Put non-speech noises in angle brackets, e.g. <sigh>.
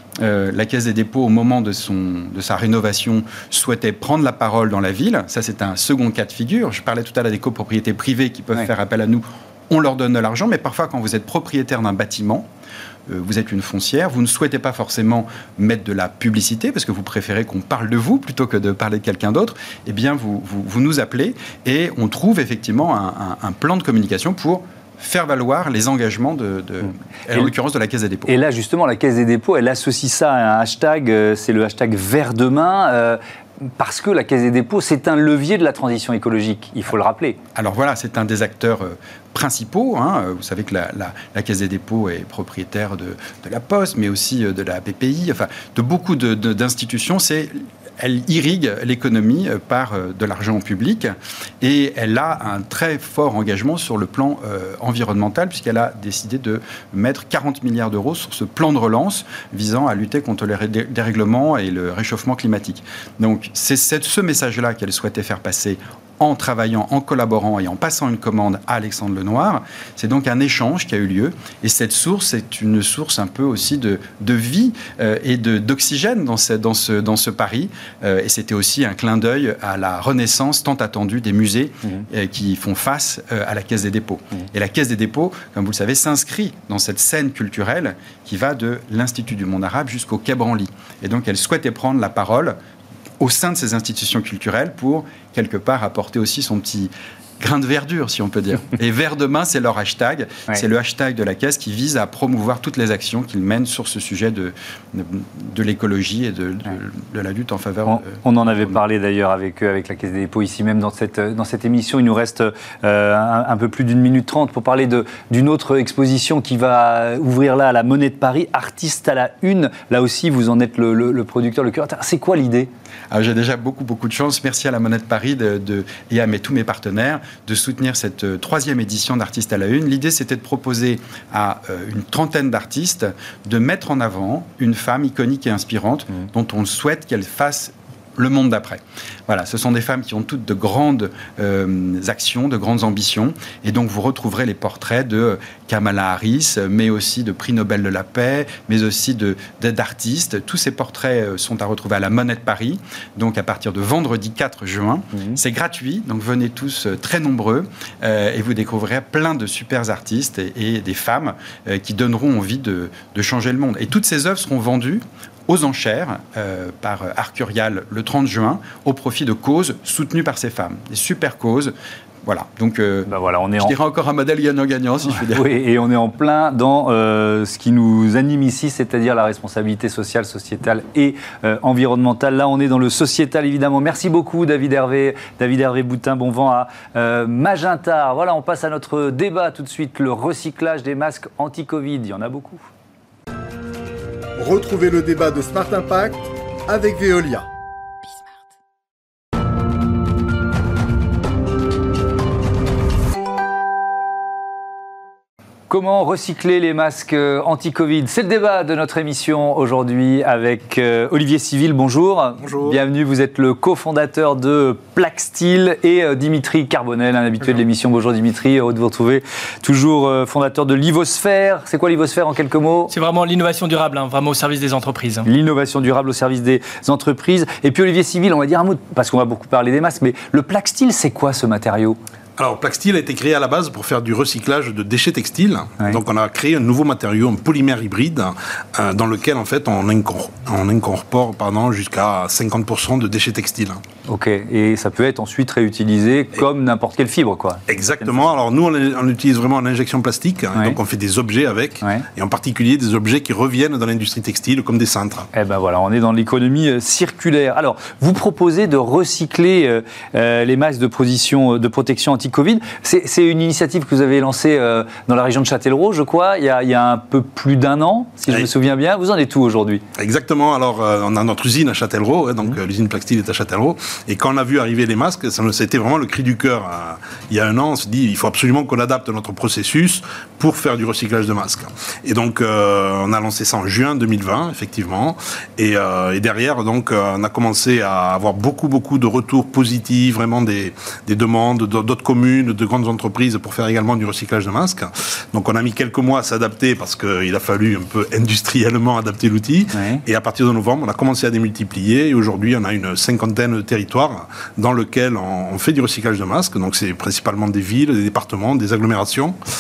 la Caisse des dépôts, au moment de, son, de sa rénovation, souhaitait prendre la parole dans la ville. Ça, c'est un second cas de figure. Je parlais tout à l'heure des copropriétés privées qui peuvent faire appel à nous. On leur donne de l'argent, mais parfois, quand vous êtes propriétaire d'un bâtiment, vous êtes une foncière, vous ne souhaitez pas forcément mettre de la publicité parce que vous préférez qu'on parle de vous plutôt que de parler de quelqu'un d'autre, eh bien vous, vous, nous appelez et on trouve effectivement un, plan de communication pour faire valoir les engagements de, mmh. en l'occurrence de la Caisse des dépôts. Et là, justement, la Caisse des dépôts, elle associe ça à un hashtag, euh, c'est le hashtag Vert demain. Euh, parce que la Caisse des dépôts, c'est un levier de la transition écologique, il faut le rappeler. Alors voilà, c'est un des acteurs euh, principaux. Hein. Vous savez que la, Caisse des dépôts est propriétaire de, la Poste, mais aussi euh, de la BPI, enfin de beaucoup d'institutions. C'est elle irrigue l'économie euh, par euh, de l'argent public et elle a un très fort engagement sur le plan environnemental puisqu'elle a décidé de mettre 40 milliards d'euros sur ce plan de relance visant à lutter contre les dérèglements et le réchauffement climatique. Donc c'est ce message-là qu'elle souhaitait faire passer en travaillant, en collaborant et en passant une commande à Alexandre Lenoir. C'est donc un échange qui a eu lieu. Et cette source est une source un peu aussi de, de vie euh, et d'oxygène dans ce, dans, ce, dans ce pari. Euh, et c'était aussi un clin d'œil à la renaissance tant attendue des musées mmh. euh, qui font face à la Caisse des dépôts. Mmh. Et la Caisse des dépôts, comme vous le savez, s'inscrit dans cette scène culturelle qui va de l'Institut du monde arabe jusqu'au Quai Branly. Et donc elle souhaitait prendre la parole au sein de ces institutions culturelles pour, quelque part, apporter aussi son petit grain de verdure, si on peut dire. <laughs> Et Vert demain, c'est leur hashtag. C'est le hashtag de la Caisse qui vise à promouvoir toutes les actions qu'ils mènent sur ce sujet de, de, l'écologie et de, de, la lutte en faveur. On, on en avait parlé d'ailleurs avec, avec la Caisse des dépôts ici même dans cette, dans cette émission. Il nous reste euh, un, peu plus d'une minute trente pour parler d'une autre exposition qui va ouvrir là à la Monnaie de Paris, Artiste à la Une. Là aussi, vous en êtes le, le producteur, le curateur. C'est quoi l'idée? J'ai déjà beaucoup, beaucoup de chance. Merci à la Monnaie de Paris de, et à mes, tous mes partenaires de soutenir cette troisième édition d'Artistes à la Une. L'idée, c'était de proposer à une trentaine d'artistes de mettre en avant une femme iconique et inspirante mmh. dont on souhaite qu'elle fasse le monde d'après. Voilà, ce sont des femmes qui ont toutes de grandes euh, actions, de grandes ambitions, et donc vous retrouverez les portraits de Kamala Harris, mais aussi de prix Nobel de la paix, mais aussi de d'artistes. Tous ces portraits euh, sont à retrouver à la Monnaie de Paris, donc à partir de vendredi 4 juin. Mhm. C'est gratuit, donc venez tous euh, très nombreux, et vous découvrirez plein de super artistes et, des femmes qui donneront envie de, de changer le monde. Et toutes ces œuvres seront vendues aux enchères euh, par Arcurial le 30 juin au profit de causes soutenues par ces femmes. Des super causes. Voilà, donc euh, bah voilà, on est je dirais encore un modèle gagnant-gagnant, si je puis dire. Oui, et on est en plein dans euh, ce qui nous anime ici, c'est-à-dire la responsabilité sociale, sociétale et environnementale. Là, on est dans le sociétal, évidemment. Merci beaucoup, David Hervé, David Hervé Boutin. Bon vent à Magenta. Voilà, on passe à notre débat tout de suite. Le recyclage des masques anti-Covid. Il y en a beaucoup. Retrouvez le débat de Smart Impact avec Veolia. Comment recycler les masques euh, anti-Covid? C'est le débat de notre émission aujourd'hui avec euh, Olivier Civil. Bonjour. Bonjour. Bienvenue. Vous êtes le cofondateur de Plaxtil et euh, Dimitri Carbonel, un habitué de l'émission. Bonjour Dimitri. Heureux de vous retrouver. Toujours fondateur de Livosphère. C'est quoi Livosphère en quelques mots? C'est vraiment l'innovation durable, hein, vraiment au service des entreprises. L'innovation durable au service des entreprises. Et puis Olivier Civil, on va dire un mot, parce qu'on va beaucoup parler des masques, mais le Plaxtil, c'est quoi ce matériau? Alors, Plaxtil a été créé à la base pour faire du recyclage de déchets textiles. Donc, on a créé un nouveau matériau, un polymère hybride, euh, dans lequel, en fait, on incorpore, on incorpore jusqu'à 50% de déchets textiles. Ok, et ça peut être ensuite réutilisé comme n'importe quelle fibre, quoi. Exactement. Alors, nous, on, utilise vraiment en injection plastique. Donc, on fait des objets avec, et en particulier des objets qui reviennent dans l'industrie textile, comme des cintres. Eh ben voilà, on est dans l'économie euh, circulaire. Alors, vous proposez de recycler euh, les masques de, position, de protection anti Covid. C'est une initiative que vous avez lancée euh, dans la région de Châtellerault, je crois, il y a, un peu plus d'un an, si je me souviens bien. Vous en êtes où aujourd'hui? Exactement. Alors, euh, on a notre usine à Châtellerault, hein, donc mmh. euh, l'usine Plaxtil est à Châtellerault. Et quand on a vu arriver les masques, ça c'était vraiment le cri du cœur. il y a un an, on s'est dit, il faut absolument qu'on adapte notre processus pour faire du recyclage de masques. Et donc, on a lancé ça en juin 2020, effectivement. Et, et derrière, donc, on a commencé à avoir beaucoup, beaucoup de retours positifs, vraiment des, des demandes d'autres communes de grandes entreprises pour faire également du recyclage de masques. Donc on a mis quelques mois à s'adapter parce qu'il a fallu un peu industriellement adapter l'outil. Et à partir de novembre, on a commencé à démultiplier et aujourd'hui on a une cinquantaine de territoires dans lesquels on, fait du recyclage de masques. Donc c'est principalement des villes, des départements, des agglomérations.